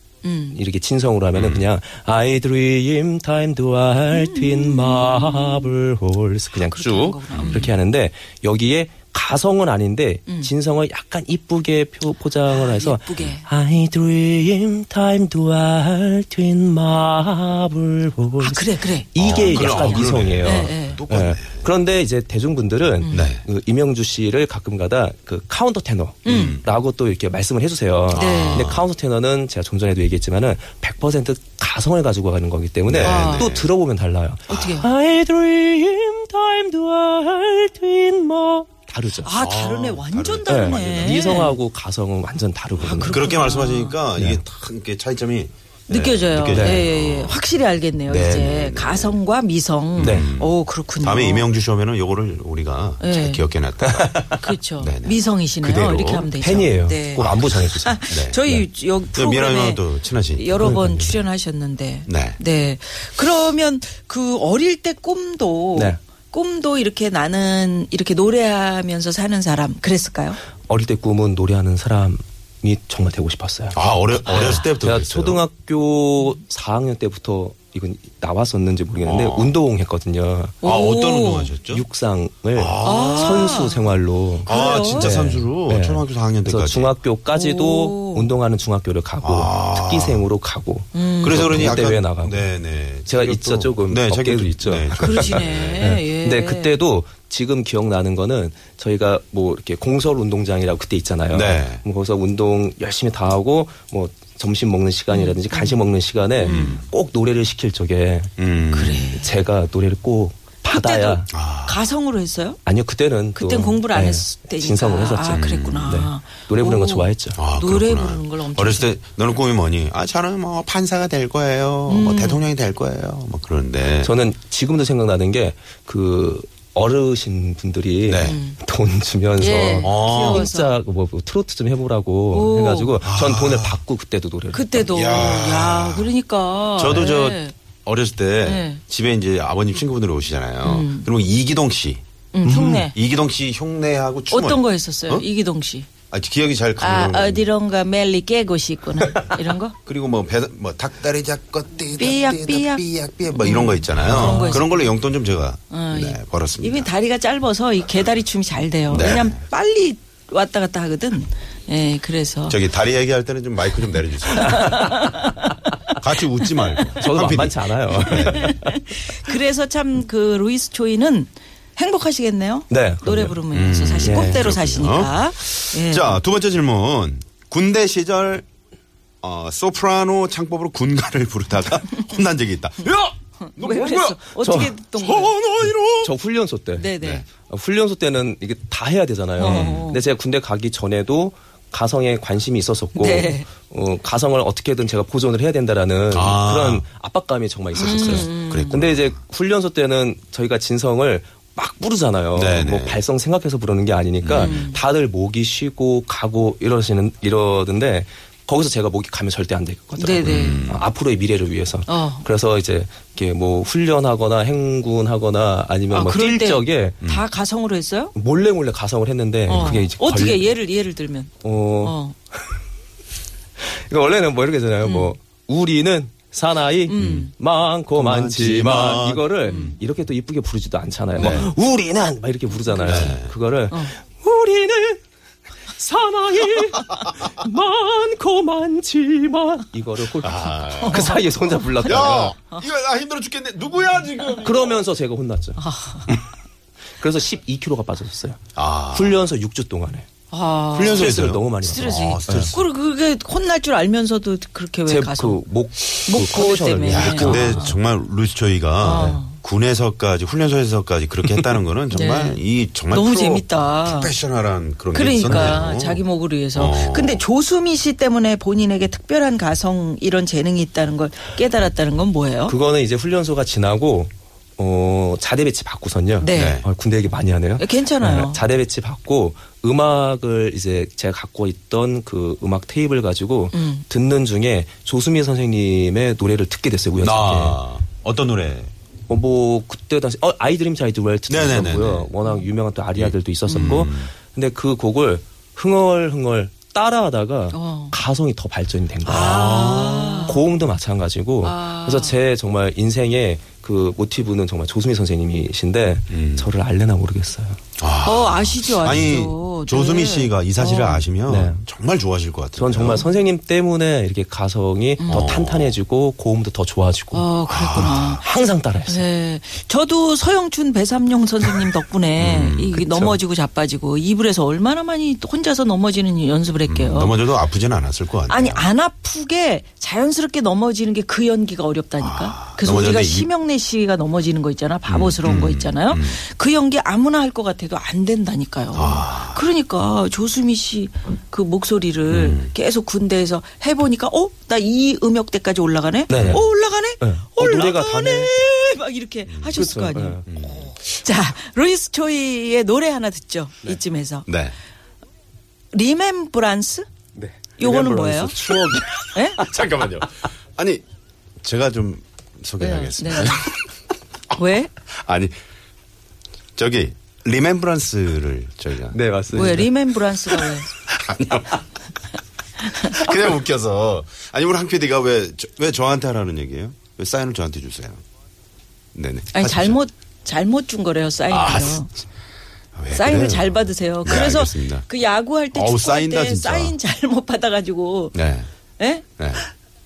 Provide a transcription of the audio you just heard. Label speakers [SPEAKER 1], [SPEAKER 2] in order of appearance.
[SPEAKER 1] 음.
[SPEAKER 2] 이렇게 진성으로 하면은 그냥 I dream time to art in marble halls 그냥
[SPEAKER 1] 그렇게 하는
[SPEAKER 2] 쭉
[SPEAKER 1] 거구나.
[SPEAKER 2] 그렇게 하는데 여기에 가성은 아닌데 진성을 약간 이쁘게 표- 포장을 해서
[SPEAKER 1] 음. 이쁘게.
[SPEAKER 2] I dream time to art in marble halls
[SPEAKER 1] 아 그래 아, 그래.
[SPEAKER 2] 이게
[SPEAKER 3] 어, 그래. 어,
[SPEAKER 2] 약간
[SPEAKER 3] 그러네.
[SPEAKER 2] 이성이에요.
[SPEAKER 1] 네, 네.
[SPEAKER 3] 똑같네.
[SPEAKER 2] 예. 그런데 이제 대중분들은
[SPEAKER 3] 네.
[SPEAKER 2] 그 이명주 씨를 가끔가다 그 카운터
[SPEAKER 3] 음.
[SPEAKER 2] 테너라고 또 이렇게 말씀을 해주세요.
[SPEAKER 1] 네.
[SPEAKER 2] 근데 카운터 테너는 제가 좀 전에도 얘기했지만은 100% 가성을 가지고 가는 거기 때문에
[SPEAKER 3] 네,
[SPEAKER 2] 또
[SPEAKER 3] 네.
[SPEAKER 2] 들어보면 달라요.
[SPEAKER 1] 어떻게 해요?
[SPEAKER 2] I dream time to art in more 다르죠.
[SPEAKER 1] 아 다르네 완전
[SPEAKER 2] 네.
[SPEAKER 1] 다르네.
[SPEAKER 2] 미성하고 가성은 완전 다르거든요.
[SPEAKER 3] 아, 그렇게 말씀하시니까 이게 탁 이렇게 차이점이
[SPEAKER 1] 네.
[SPEAKER 3] 네,
[SPEAKER 1] 느껴져요.
[SPEAKER 3] 느껴져요.
[SPEAKER 1] 예, 예, 예. 확실히 알겠네요.
[SPEAKER 3] 네,
[SPEAKER 1] 이제
[SPEAKER 3] 네, 네.
[SPEAKER 1] 가성과 미성.
[SPEAKER 2] 네.
[SPEAKER 1] 오 그렇군요.
[SPEAKER 3] 다음에 이명주 씨 오면은 요거를 우리가
[SPEAKER 1] 네.
[SPEAKER 3] 잘 기억해 놨다.
[SPEAKER 1] 그렇죠.
[SPEAKER 3] 네, 네.
[SPEAKER 1] 미성이시네요.
[SPEAKER 3] 그대로
[SPEAKER 1] 이렇게 하면 되죠.
[SPEAKER 2] 팬이에요.
[SPEAKER 1] 네.
[SPEAKER 2] 꼭 안부 전해주세요.
[SPEAKER 3] 네.
[SPEAKER 1] 저희 여기
[SPEAKER 3] 미라
[SPEAKER 1] 프로그램에
[SPEAKER 3] 누나도 친하시니까.
[SPEAKER 1] 여러 번
[SPEAKER 3] 네.
[SPEAKER 1] 출연하셨는데.
[SPEAKER 3] 네.
[SPEAKER 1] 그러면 그 어릴 때 꿈도
[SPEAKER 2] 네.
[SPEAKER 1] 꿈도 이렇게 나는 이렇게 노래하면서 사는 사람 그랬을까요?
[SPEAKER 2] 어릴 때 꿈은 노래하는 사람이 정말 되고 싶었어요.
[SPEAKER 3] 아, 어려, 어렸을 때부터.
[SPEAKER 2] 제가
[SPEAKER 3] 그랬어요?
[SPEAKER 2] 초등학교 4학년 때부터 이건 나왔었는지 모르겠는데
[SPEAKER 3] 어.
[SPEAKER 2] 운동 했거든요.
[SPEAKER 3] 아, 어떤
[SPEAKER 1] 오.
[SPEAKER 3] 운동하셨죠?
[SPEAKER 2] 육상을
[SPEAKER 3] 아.
[SPEAKER 2] 선수 생활로.
[SPEAKER 3] 아, 진짜
[SPEAKER 2] 네.
[SPEAKER 3] 선수로
[SPEAKER 2] 네.
[SPEAKER 3] 초등학교 4학년
[SPEAKER 2] 그래서
[SPEAKER 3] 때까지.
[SPEAKER 2] 중학교까지도
[SPEAKER 1] 오.
[SPEAKER 2] 운동하는 중학교를 가고
[SPEAKER 3] 아.
[SPEAKER 2] 특기생으로 가고.
[SPEAKER 1] 음,
[SPEAKER 3] 그래서 그러니
[SPEAKER 2] 동대회
[SPEAKER 3] 약간
[SPEAKER 2] 나가고.
[SPEAKER 3] 네네.
[SPEAKER 2] 제가 있죠, 조금. 어깨도 있죠.
[SPEAKER 1] 그러시네. 예.
[SPEAKER 2] 근데 그때도 지금 기억나는 거는 저희가 뭐 이렇게 공설 운동장이라고 그때 있잖아요.
[SPEAKER 3] 네.
[SPEAKER 2] 뭐 거기서 운동 열심히 다 하고 뭐 점심 먹는
[SPEAKER 1] 음,
[SPEAKER 2] 시간이라든지 간식 먹는 시간에
[SPEAKER 3] 음.
[SPEAKER 2] 꼭 노래를 시킬 적에
[SPEAKER 3] 그래.
[SPEAKER 2] 제가 노래를 꼭 받아야
[SPEAKER 1] 그때도 가성으로 했어요?
[SPEAKER 2] 아니요 그때는 또,
[SPEAKER 1] 그땐 공부를 안
[SPEAKER 2] 네,
[SPEAKER 1] 했을 때니까.
[SPEAKER 2] 진성으로 했었죠. 음, 네.
[SPEAKER 1] 아, 그랬구나.
[SPEAKER 2] 노래 부르는 거
[SPEAKER 1] 오.
[SPEAKER 2] 좋아했죠.
[SPEAKER 3] 아,
[SPEAKER 1] 노래
[SPEAKER 3] 그렇구나.
[SPEAKER 1] 부르는 걸 엄청
[SPEAKER 3] 어렸을 때 너는 꿈이 뭐니? 아 저는 뭐 판사가 될 거예요.
[SPEAKER 1] 음.
[SPEAKER 3] 뭐 대통령이 될 거예요. 뭐 그런데
[SPEAKER 2] 저는 지금도 생각나는 게 그 어르신 분들이
[SPEAKER 3] 네. 음.
[SPEAKER 2] 돈 주면서
[SPEAKER 1] 예,
[SPEAKER 3] 아.
[SPEAKER 1] 귀여워서.
[SPEAKER 2] 진짜 뭐 트로트 좀 해보라고
[SPEAKER 1] 오.
[SPEAKER 2] 해가지고 전 돈을
[SPEAKER 3] 아.
[SPEAKER 2] 받고 그때도 노래를
[SPEAKER 1] 그때도
[SPEAKER 3] 야.
[SPEAKER 1] 야, 그러니까
[SPEAKER 3] 저도 저
[SPEAKER 1] 네.
[SPEAKER 3] 어렸을 때
[SPEAKER 1] 네.
[SPEAKER 3] 집에 이제 아버님 친구분들이 오시잖아요. 그리고 이기동 씨,
[SPEAKER 1] 음, 흉내
[SPEAKER 3] 이기동 씨 흉내하고 춤을
[SPEAKER 1] 어떤 거 했었어요?
[SPEAKER 3] 어?
[SPEAKER 1] 이기동 씨.
[SPEAKER 3] 아, 기억이 잘
[SPEAKER 1] 아
[SPEAKER 3] 가는
[SPEAKER 1] 어디론가 멜리 깨고 싶구나 이런 거?
[SPEAKER 3] 그리고 뭐, 배, 뭐 닭다리 잡고 띠다,
[SPEAKER 1] 삐약,
[SPEAKER 3] 띠다,
[SPEAKER 1] 삐약.
[SPEAKER 3] 삐약 삐약 뭐 이런 거 있잖아요.
[SPEAKER 1] 음. 그런 거
[SPEAKER 3] 그런, 걸로 용돈 좀 제가
[SPEAKER 1] 어,
[SPEAKER 3] 네,
[SPEAKER 1] 이-
[SPEAKER 3] 벌었습니다.
[SPEAKER 1] 이미 다리가 짧아서 이 개다리 춤이 잘 돼요.
[SPEAKER 3] 네.
[SPEAKER 1] 왜냐면 빨리 왔다 갔다 하거든. 예, 그래서
[SPEAKER 3] 저기 다리 얘기할 때는 좀 마이크 좀 내려주세요. 같이 웃지 말고.
[SPEAKER 2] 저도
[SPEAKER 3] 한 네. PD.
[SPEAKER 2] 만만치 않아요.
[SPEAKER 1] 그래서 참 그 루이스 초이는 행복하시겠네요.
[SPEAKER 2] 네,
[SPEAKER 1] 노래
[SPEAKER 2] 그럼요.
[SPEAKER 1] 부르면서 사실
[SPEAKER 2] 예,
[SPEAKER 1] 꽃대로
[SPEAKER 3] 그렇군요.
[SPEAKER 1] 사시니까. 예.
[SPEAKER 3] 자, 두 번째 질문. 군대 시절 어, 소프라노 창법으로 군가를 부르다가 혼난 적이 있다. 야! 너
[SPEAKER 1] 왜
[SPEAKER 3] 뭐야?
[SPEAKER 1] 그랬어? 어떻게
[SPEAKER 2] 저-
[SPEAKER 1] 동
[SPEAKER 3] 전화이로
[SPEAKER 2] 저 훈련소 때.
[SPEAKER 1] 네네.
[SPEAKER 2] 어, 훈련소 때는 이게 다 해야 되잖아요.
[SPEAKER 1] 어.
[SPEAKER 2] 근데 제가 군대 가기 전에도 가성에 관심이 있었었고
[SPEAKER 1] 네.
[SPEAKER 2] 어, 가성을 어떻게든 제가 보존을 해야 된다라는
[SPEAKER 3] 아.
[SPEAKER 2] 그런 압박감이 정말 있었었어요.
[SPEAKER 1] 음.
[SPEAKER 3] 그랬구나.
[SPEAKER 2] 근데 이제 훈련소 때는 저희가 진성을 막 부르잖아요.
[SPEAKER 3] 네네.
[SPEAKER 2] 뭐 발성 생각해서 부르는 게 아니니까
[SPEAKER 1] 음.
[SPEAKER 2] 다들 목이 쉬고 가고 이러시는 이러던데 거기서 제가 목이 가면 절대 안 되거든요.
[SPEAKER 1] 네네.
[SPEAKER 3] 음.
[SPEAKER 2] 아, 앞으로의 미래를 위해서.
[SPEAKER 1] 어.
[SPEAKER 2] 그래서 이제 이렇게 뭐 훈련하거나 행군하거나 아니면
[SPEAKER 1] 아,
[SPEAKER 2] 뭐
[SPEAKER 1] 그럴
[SPEAKER 2] 뛸
[SPEAKER 1] 때
[SPEAKER 2] 적에
[SPEAKER 1] 다 가성으로 했어요?
[SPEAKER 2] 몰래 몰래 가성을 했는데
[SPEAKER 1] 어.
[SPEAKER 2] 네, 그게 이제
[SPEAKER 1] 어떻게
[SPEAKER 2] 걸리-
[SPEAKER 1] 예를 예를 들면
[SPEAKER 2] 어,
[SPEAKER 1] 어.
[SPEAKER 2] 그러니까 원래는 뭐 이렇게 되잖아요.
[SPEAKER 1] 음.
[SPEAKER 2] 뭐 우리는 사나이 많고 많지만,
[SPEAKER 3] 음. 많지만. 음.
[SPEAKER 2] 이거를 이렇게 또 이쁘게 부르지도 않잖아요.
[SPEAKER 3] 네.
[SPEAKER 2] 막 우리는 막 이렇게 부르잖아요. 그거를
[SPEAKER 1] 어.
[SPEAKER 2] 우리는 사나이 많고 많지만 이거를 홀- 그 사이에 혼자 불렀다가
[SPEAKER 3] 아. 야, 이거 나 힘들어 죽겠네. 누구야 지금?
[SPEAKER 2] 그러면서 제가 혼났죠.
[SPEAKER 1] 아.
[SPEAKER 2] 그래서 12kg가 빠졌어요.
[SPEAKER 3] 아,
[SPEAKER 2] 훈련소 6주 동안에
[SPEAKER 1] 아.
[SPEAKER 3] 훈련소에서
[SPEAKER 2] 스트레스를 너무 많이 받았어요.
[SPEAKER 1] 스트레스.
[SPEAKER 3] 아, 스트레스.
[SPEAKER 1] 그리고 그게 혼날 줄 알면서도 그렇게 왜 가성?
[SPEAKER 2] 제그목목
[SPEAKER 1] 목 그거 때문에.
[SPEAKER 3] 야,
[SPEAKER 1] 네.
[SPEAKER 3] 아, 근데 정말 루스초이가
[SPEAKER 1] 아.
[SPEAKER 3] 군에서까지 훈련소에서까지 그렇게 했다는 거는 정말 이 정말
[SPEAKER 1] 네. 너무
[SPEAKER 3] 그 프로,
[SPEAKER 1] 재밌다.
[SPEAKER 3] 프로페셔널한 그런 게
[SPEAKER 1] 그러니까
[SPEAKER 3] 있었네요.
[SPEAKER 1] 자기 목을 위해서.
[SPEAKER 3] 어.
[SPEAKER 1] 근데 조수미 씨 때문에 본인에게 특별한 가성 이런 재능이 있다는 걸 깨달았다는 건 뭐예요?
[SPEAKER 2] 그거는 이제 훈련소가 지나고 어 자대 배치 받고선요.
[SPEAKER 1] 네.
[SPEAKER 3] 네.
[SPEAKER 2] 어, 군대 얘기 많이 하네요.
[SPEAKER 1] 예, 괜찮아요.
[SPEAKER 2] 네, 자대 배치 받고 음악을 이제 제가 갖고 있던 그 음악 테이블 가지고
[SPEAKER 1] 음.
[SPEAKER 2] 듣는 중에 조수미 선생님의 노래를 듣게 됐어요 우연찮게.
[SPEAKER 1] 네.
[SPEAKER 3] 나 어떤 노래?
[SPEAKER 2] 어, 뭐 그때 당시 어 아이드림 자이드 웰트도
[SPEAKER 3] 네네네네. 예. 음.
[SPEAKER 2] 있었고요. 워낙 유명한 또 아리아들도 있었었고. 근데 그 곡을 흥얼흥얼 따라하다가
[SPEAKER 1] 어.
[SPEAKER 2] 가성이 더 발전이 된 거예요.
[SPEAKER 1] 아.
[SPEAKER 2] 고음도 마찬가지고. 그래서 제 정말 인생의 그 모티브는 정말 조수미 선생님이신데 저를 알려나 모르겠어요.
[SPEAKER 1] 어, 아시죠,
[SPEAKER 3] 아니
[SPEAKER 1] 아시죠. 네. 어.
[SPEAKER 3] 조수미 씨가 이 사실을 아시면
[SPEAKER 2] 네.
[SPEAKER 3] 정말 좋아하실 것 같아요.
[SPEAKER 2] 전 정말 선생님 때문에 이렇게 가성이 더 탄탄해지고 고음도 더 좋아지고
[SPEAKER 1] 음. 어, 그랬구나.
[SPEAKER 2] 항상 따라했어요.
[SPEAKER 1] 네. 저도 서영춘 배삼룡 선생님 덕분에
[SPEAKER 3] 음,
[SPEAKER 1] 이게 넘어지고 자빠지고 이불에서 얼마나 많이 혼자서 넘어지는 연습을 했게요.
[SPEAKER 3] 음, 넘어져도 아프진 않았을 것 같아요.
[SPEAKER 1] 아니 안 아프게 자연스럽게 넘어지는 게 그 연기가 어렵다니까.
[SPEAKER 3] 아,
[SPEAKER 1] 그래서 우리가
[SPEAKER 3] 넘어졌는데 이-
[SPEAKER 1] 심영래 씨가 넘어지는 거 있잖아, 바보스러운 거 있잖아요. 그 연기 아무나 할 것 같아도 안 된다니까요. 그러니까 조수미 씨 그 목소리를 계속 군대에서 해보니까 어 나 이 음역대까지 올라가네.
[SPEAKER 2] 네네.
[SPEAKER 1] 어 올라가네.
[SPEAKER 2] 네. 어,
[SPEAKER 1] 올라가네.
[SPEAKER 2] 노래가 다네.
[SPEAKER 1] 막 이렇게 하셨을
[SPEAKER 2] 그렇죠.
[SPEAKER 1] 거 아니에요. 자 루이스 초이의 노래 하나 듣죠. 이쯤에서
[SPEAKER 3] 네.
[SPEAKER 1] 리멤브란스.
[SPEAKER 2] 네.
[SPEAKER 1] 요거는 뭐예요?
[SPEAKER 2] 추억.
[SPEAKER 1] 예?
[SPEAKER 3] 잠깐만요. 아니 제가 좀 소개하겠습니다.
[SPEAKER 1] 네. 왜?
[SPEAKER 3] 아니 저기 리멤브란스를 저희가
[SPEAKER 2] 네 맞습니다.
[SPEAKER 1] 왜 리멤브란스가 왜?
[SPEAKER 3] 그냥 웃겨서 아니 우리 황 PD가 왜 왜 저한테 하라는 얘기예요? 왜 사인을 저한테 주세요? 네네.
[SPEAKER 1] 아니
[SPEAKER 3] 하십시오.
[SPEAKER 1] 잘못 잘못 준 거래요 사인을요.
[SPEAKER 3] 아, 진짜. 왜
[SPEAKER 1] 사인을
[SPEAKER 3] 그래요?
[SPEAKER 1] 잘 받으세요.
[SPEAKER 3] 네,
[SPEAKER 1] 그래서
[SPEAKER 3] 알겠습니다.
[SPEAKER 1] 그 야구할 때
[SPEAKER 3] 어우,
[SPEAKER 1] 축구할
[SPEAKER 3] 쌓인다,
[SPEAKER 1] 때
[SPEAKER 3] 진짜.
[SPEAKER 1] 사인 잘못 받아가지고
[SPEAKER 3] 네.
[SPEAKER 1] 예?
[SPEAKER 3] 네.